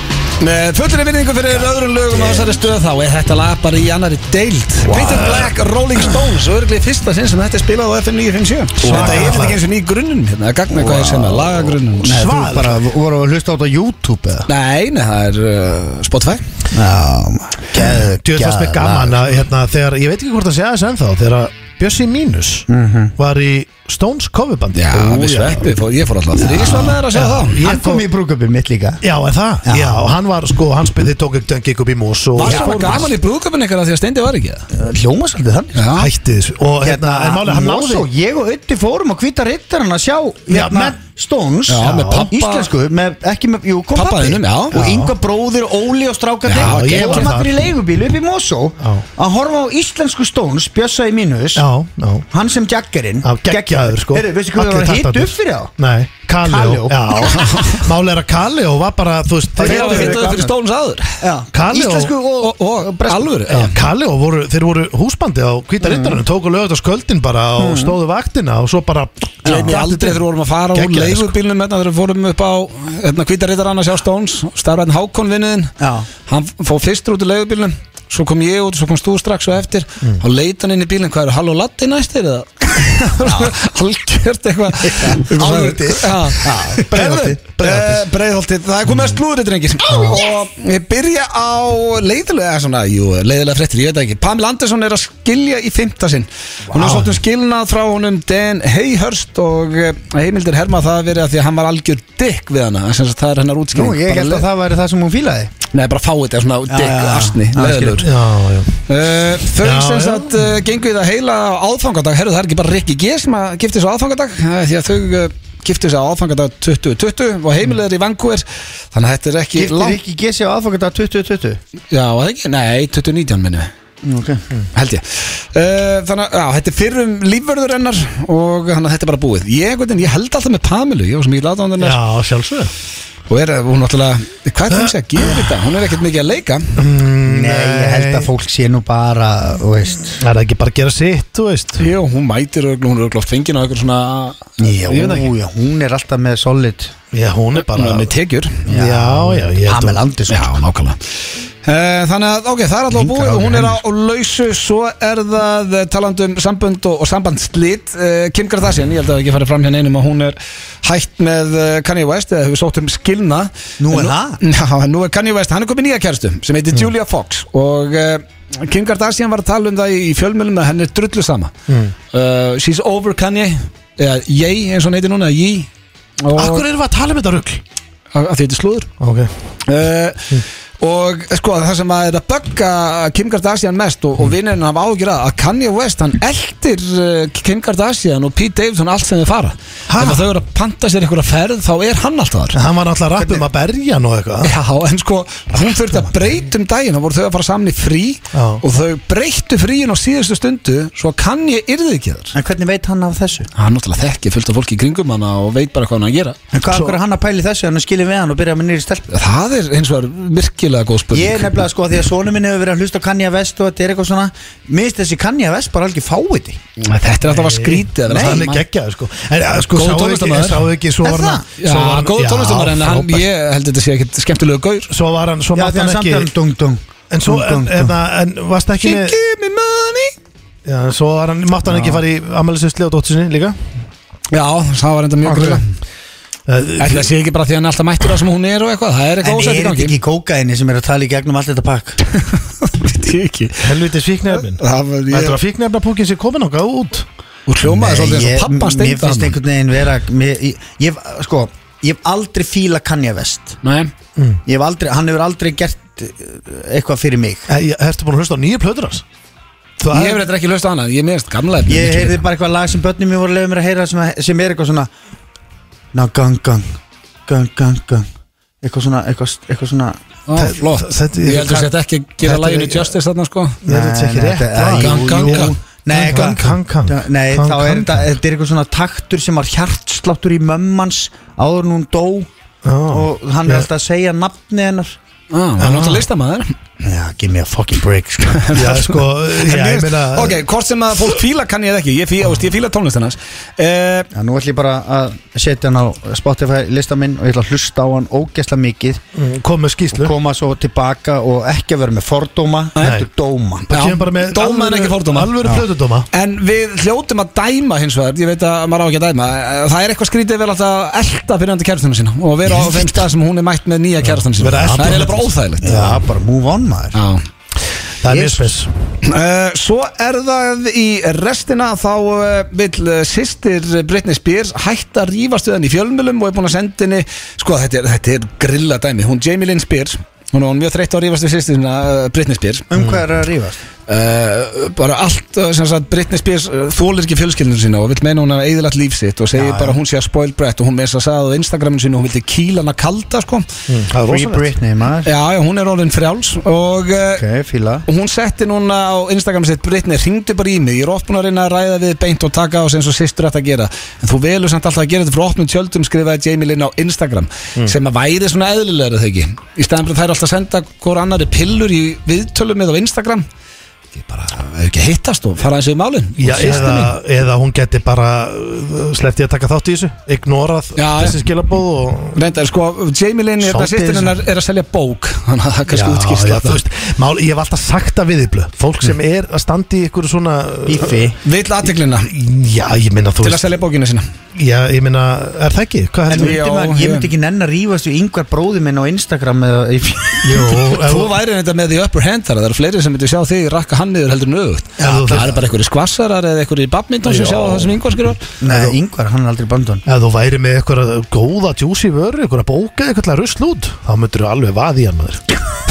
Með fullinni vinningu fyrir öðrum lögum á þessari stöð þá er þetta lag bara í annari deild Painted Black, Rolling Stones og örglið fyrsta sinn sem þetta er spilað á FM 957 Þetta er eitthvað ekki eins og ný grunnum hérna, að gagna hvað ég sem að laga grunnum Nei, þú Svaðalegt. bara voru að hlusta á þetta á YouTube eða Nei, nei, það er uh, Spotify Já, Djöðu fannst mér gaman að hérna, þegar, ég veit ekki hvort það sé aðeins ennþá þegar að Bjössi Mínus var í Stones coverbandi Já, við Sveppi, fór- ég fór alltaf þrísvað með þér að segja það Hann kom í brúköpi mitt líka Já, er það? Já, hann var sko, hann spilði tók eitthvað gikk upp í mús og Var það gaman í brúðköpun eitthvað því að Steindi var ekki það? Hljóma svolítið þannig sko. Já, hætti þessu og hérna, en máli, hann náði Mosso, ég og Ötti fórum að hvita rittarinn að sjá Já, hérna, na- Stones Já, með pabba- Íslensku, með, ekki með, jú, kom Pabba pabbi þínum, já. Og ynga bróðir, Óli og strákandi Já, Og ég var kem þar. allir í leigubíl upp í Mosso Já. Að horfa á íslensku Stones, Bjössa í mínus Já, já Hann sem Jaggerinn Já, geggjaður geggjaður sko Heyrðu, veistu hvað Allir það var hitt taktarnir. upp fyrir þá? Nei, Kaleo, Kaleo. Já, Mál er að Kaleo var bara, þú veist Þeir hafa þeir- hitt það fyrir stólins áður Kaleo- Íslensku og, Og, og alvöru Já, Kaleo voru, þeir voru húsbandi á Hvíta Rittarinn, tóku lögut á sköldin bara og stóðu vaktina og svo bara Gleimi aldrei þegar við vorum að fara úr Geggjaði, sko. leigubílnum hérna, þegar við fórum upp á hérna, hvítarittar annars hjá Stones starfræðin Hákon vinnuðinn Já. hann fóð fyrstur út úr leigubílnum svo kom ég út, svo kom Stú strax og eftir og leit hann inn í bílinn, hvað eru Halló Latti næstir eða algjört eitthvað Álverdi. Breiðholtið, Breiðholti Breiðholti, Eh, það er komið að slúður þetta rengir Oh, og ég byrja á leiðilega svona, jú, leiðilega fréttir, ég veit það ekki Pamela Andersson er að skilja í fymta sinn hún er svolítið skilnað frá honum Dan Hayhurst og eh, heimildir herma það að verið að því að hann var algjör dick við hana, þess að það er hennar Nú, útskilning ég Bara held le- að það væri það sem hún fílaði Nei, bara fáið þetta, svona dick, já, já. astni, Já, ég skil. leðilegur Já, já Uh, þau Já, sem já. sagt uh, gengu í það heila á aðfangadag herru það er ekki bara Rikki G sem að gifti sig á aðfangadag uh, því að þau uh, gifti sig á aðfangadag 2020 og heimilegur í Vancouver þannig að þetta er ekki Giftir langt ekki Gessi á aðfangandag 2020 já, er það ekki, nei, 2019 minnum við Ok held ég uh, þannig að já, þetta er fyrrum lífverður hennar og þannig að þetta er bara búið ég, einhvern veginn, ég held alltaf með Pamilu ég var svo mikið láta á hennar Já, sjálfsög og er, eh, hún náttúrulega hvað er hún sé að gera þetta, hún er ekkert mikið að leika Mm. Nei, ég held að fólk sé nú bara, þú veist Það er ekki bara að gera sitt, þú veist Jó, hún mætir örugglega- hún er örugglega oft fengin á einhver svona Já, ég veit það ekki. já, hún er alltaf með solid Já, hún er Hún bara er með tekjur Já, já, ég held Pamela Andersson Já, nákvæmlega sko. Eh, Þannig að, ok, það er alltaf Engar búið og hún áhyggjur er á á lausu, svo er það eh, talandi um sambönd og, og sambandslit uh, Kim Kardashian, ég held að það ekki farið fram hérna einum að hún er hætt með eh, Kanye West eða hefur sótt um skilna Nú er En það? Mm. Já, nú er Kanye West, hann er komið nýja kæristu sem heitir Julia Fox og uh, Kim Kardashian var að tala um það í, í fjölmjölum að henn er drullu sama Mm. Eh, She's over Kanye eða Ye, eins og hann heitir núna, Ye og Akkur erum við að tala um þetta rugl? að því þetta er slúður Ok Eh, og sko það sem að er að bögga Kim Kardashian mest og, og vinnirinn hafa ágjur að að Kanye West hann eldir uh, Kim Kardashian og Pete Davidson allt sem þau fara Ha? ef að þau eru að panta sér einhverja ferð þá er hann alltaf þar Hann var náttúrulega rapp um að berja nú eitthvað Já, en sko, hún þurfti að breyta um daginn þá voru þau að fara saman í frí Já. og þau breyttu fríin á síðustu stundu svo kann ég yrði ekki þar En hvernig veit hann af þessu? Hann náttúrulega þekki fullt af fólki í kringum hana og veit bara hvað hann á að gera En hvað Svo... er hann að pæli þessu? Hann skilir við hann og byrja með nýri stelp Það er eins og er virkilega góð spurning Ég er nefnilega sko því að sonu minn hefur verið að hlusta á Kanye West og þetta er eitthvað svona Minnst þessi Kanye West bara alveg fáið því Þetta er alltaf að skrítið að vera Nei, hann þannig. er geggjaður sko En eh, sko, Góð sáu ekki, tónlistarmaður. sáu ekki Svo Er var hann það? Já, svo var hann- góð Já, tónlistamæður en hann, frábær. ég held að þetta sé ekkert skemmtilegu gaur Svo var hann, svo Já mátt því hann hann samt er hann ekki dung dung En svo, Dung, en, dung, en, en varst ekki með me money Já, en svo var hann, mátt hann ekki fara í Amalisustli og dóttu sinni líka Já, það var enda mjög Akkur. grilla Eh, Þetta sé ekki bara því að hann er alltaf mættur það sem hún er og eitthvað Það er En eitthvað er ósætt í þetta gangi ekki kókaini sem er að tala í gegnum allt þetta pakk? Veit ég ekki Helvitis fíknefnin Það var Þetta ég var fíknefnapúkin sem komin okkar út Úr hljómaði svolítið eins og Nei, pappan ég- Mér steinda finnst hann einhvern veginn vera mér, ég, ég, hef- Sko, ég hef aldrei fíla Kanye West Nei, Ég hef aldrei, hann hefur aldrei gert uh, eitthvað fyrir mig Eh, ég- Ertu búin að hlusta á nýju plöður hans? Það ég hef reyndar ekki löst á hana Ég meðist gamla efni Ég miklu heyrði meira. bara eitthvað lag sem börnum mér voru að leiða mér að heyra sem, sem er eitthvað svona Ná gang gang Gang gang gang Eitthvað svona, eitthvað, eitthvað svona Ó, Flott þetta- Ég heldur þetta ekki að gera Þetta- læginu Justice þarna sko Nei, þetta er ekki rétt lag. Gang, gang, gang. Nei, gang, gang, gang. Nei, Gang, þá er gang, þetta, gang. þetta er eitthvað svona taktur sem var hjartsláttur í mömmans áður en hún dó Já. og hann Já. er alltaf að segja nafni hennar Á, Það er náttúrulega listamæður Já, give me a fucking break sko. Já, sko, já, ég meina Ok, hvort sem að fólk fíla kann ég það ekki Ég fí- þú veist, ég fíla tónlist hennas Eh, Já, nú ætlum ég bara að setja hann á Spotify lista minn og ég ætla að hlusta á hann ógeðslega mikið mm, Kom með skýslu koma svo tilbaka og ekki að vera með fordóma Nei. heldur dóma Já, Kemur bara með dóma en alvöru- ekki fordóma. Alvöru plöðudóma En við hljótum að dæma hins vegar Ég veit að maður á ekki að dæma eh, Það er eitthvað skrítið vel að elda fyrirandi kærastanu sína Og vera á þeim stað sem hún er mætt með nýja kærastanu sína Vera að Það elta er hana. eiginlega bara óþægilegt Já, bara move on maður Já. Það er mjög Yes. spes Eh, Svo er það í restina Þá eh, vill eh, systir Britney Spears hætta að rífast við hann í fjölmjölum Og er búin að senda henni Sko þetta er, þetta er grilla dæmi Hún Jamie Lynn Spears Hún er hún mjög þreytt á að rífast við systir eh, Britney Spears Um hvað er að rífast? uh, bara allt uh, sem sagt Britney Spears uh, þólir ekki fjölskyldinu sína og vill meina hún að eigðilegt líf sitt og segir bara hún sé að spoil brett og hún með þess að sagði á Instagraminu sínu hún vildi kýla hana kalda sko Það er Free rosalegt Britney maður já, já, hún er orðin frjáls og uh, Ok, fíla Og hún setti núna á Instagram sitt Britni, ringdu bara í mig, ég er ofnur að reyna að ræða við beint og taka á sem svo sýstur ætti að gera en þú velur samt alltaf að gera þetta frá opnum tjöldum skrifaði Jamie Lynn á Instagram Hmm. sem að væri svona eðlilegra þau ekki í staðan fyrir þær alltaf að senda hvort annari pillur í viðtölum með á Instagram ekki bara, hefur ekki að hittast og fara eins og í málin Já, Og systir eða, mín. eða hún geti bara uh, sleppti að taka þátt í þessu Ignorað Já, þessi já. skilabóð og Reyndar, sko, Jamie Lynn, þetta Svolítið sýstir þessu. hennar er að selja bók þannig að það kannski útskýrst já, þú veist, mál, ég hef alltaf sagt að viðiblu Fólk sem er að standa í ykkur svona uh, Bífi Vill aðteglina Já, ég minna þú til að selja bókina sína Já, ég minna, er það ekki? Hvað En heldur Já, myndi maður, já. ég myndi ekki nenn að rífast við yngvar bróði minn á Instagram eða í fjö Jú, ef- Þú væri reynda með því upper hand þar Það eru fleiri sem myndi sjá þig rakka hann niður heldur nöðugt Já, þú Það veist. eru bara einhverjir skvassarar eða einhverjir badminton sem sjá það sem yngvar skrifar Nei, yngvar, hann er aldrei bandun Ef þú væri með eitthvað góða djúsi vörur, eitthvað bóka, eitthvað rusl út þá myndir þú alveg vaði í hann maður